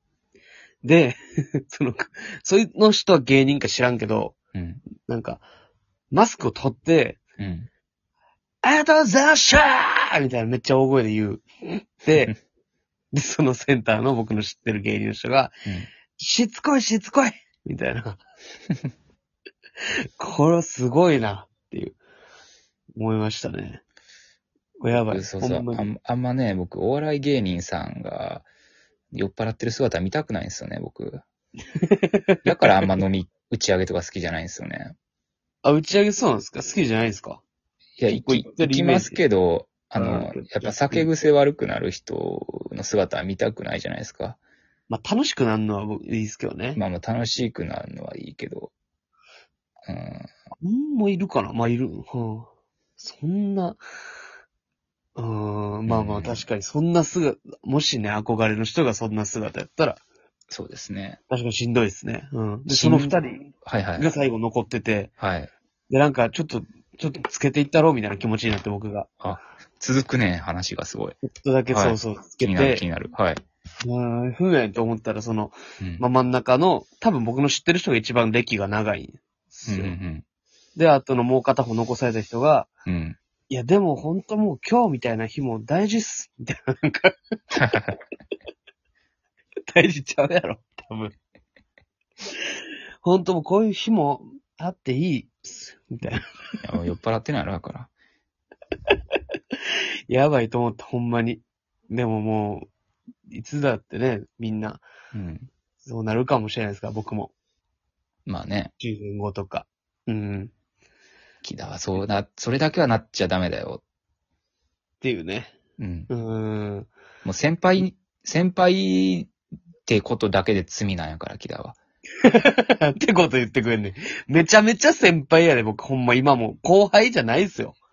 で、 その、そいの人は芸人か知らんけど、うん。なんか、マスクを取って、うん。ありがとうございましたみたいなめっちゃ大声で言う。で、 で、そのセンターの僕の知ってる芸人の人が、うんしつこいしつこいみたい な。これはすごいなっていう、思いましたね。これやばい。そうそうほんまにあん。あんまね、僕、お笑い芸人さんが酔っ払ってる姿見たくないんですよね、僕。 だからあんま飲み、打ち上げとか好きじゃないんですよね。あ、打ち上げそうなんですか好きじゃないですかいや、結行構き行ってる行きイメージますけど、ああのー、やっぱ酒癖悪くなる人の姿は見たくないじゃないですか。まあ、楽しくなるのは僕いいですけどね。まあまあ楽しくなるのはいいけど。うん。うん、もういるかなまあ、いる。うんそんな、うーん、まあまうあん確かにそんな姿、もしね、憧れの人がそんな姿やったら、そうですね。確かにしんどいですね。うん。で、しそんの二人はいはがい。最後残ってて、はい。で、なんかちょっと、ちょっとつけていったろうみたいな気持ちになって僕が。続くね、話がすごい。ちょっとだけはそいうそうつけ気になるて気、になる。はい。うーん、不明と思ったら、その、うん。まあ、真ん中の、多分僕の知ってる人が一番歴が長いんですうんうよ。んで、あとのもう片方残された人が、うん。うん。 いや、でも本当もう今日みたいな日も大事っす。みたいな、なんか。大事ちゃうやろ、多分。本当もうこういう日もあっていいっす。みたいな。いやもう酔っ払ってないのだから。やばいと思った、ほんまに。でももう、いつだってね、みんな、うん。そうなるかもしれないですから、僕も。まあね、 10分後とか。うん。っ木田はそうな、それだけはなっちゃダメだよ。ていうね。うん。うーん。 もう先輩、先輩ってことだけで罪なんやから、木田は。ってこと言ってくれんねん。めちゃめちゃ先輩やで、僕、ほんま今もう後輩じゃないっすよ。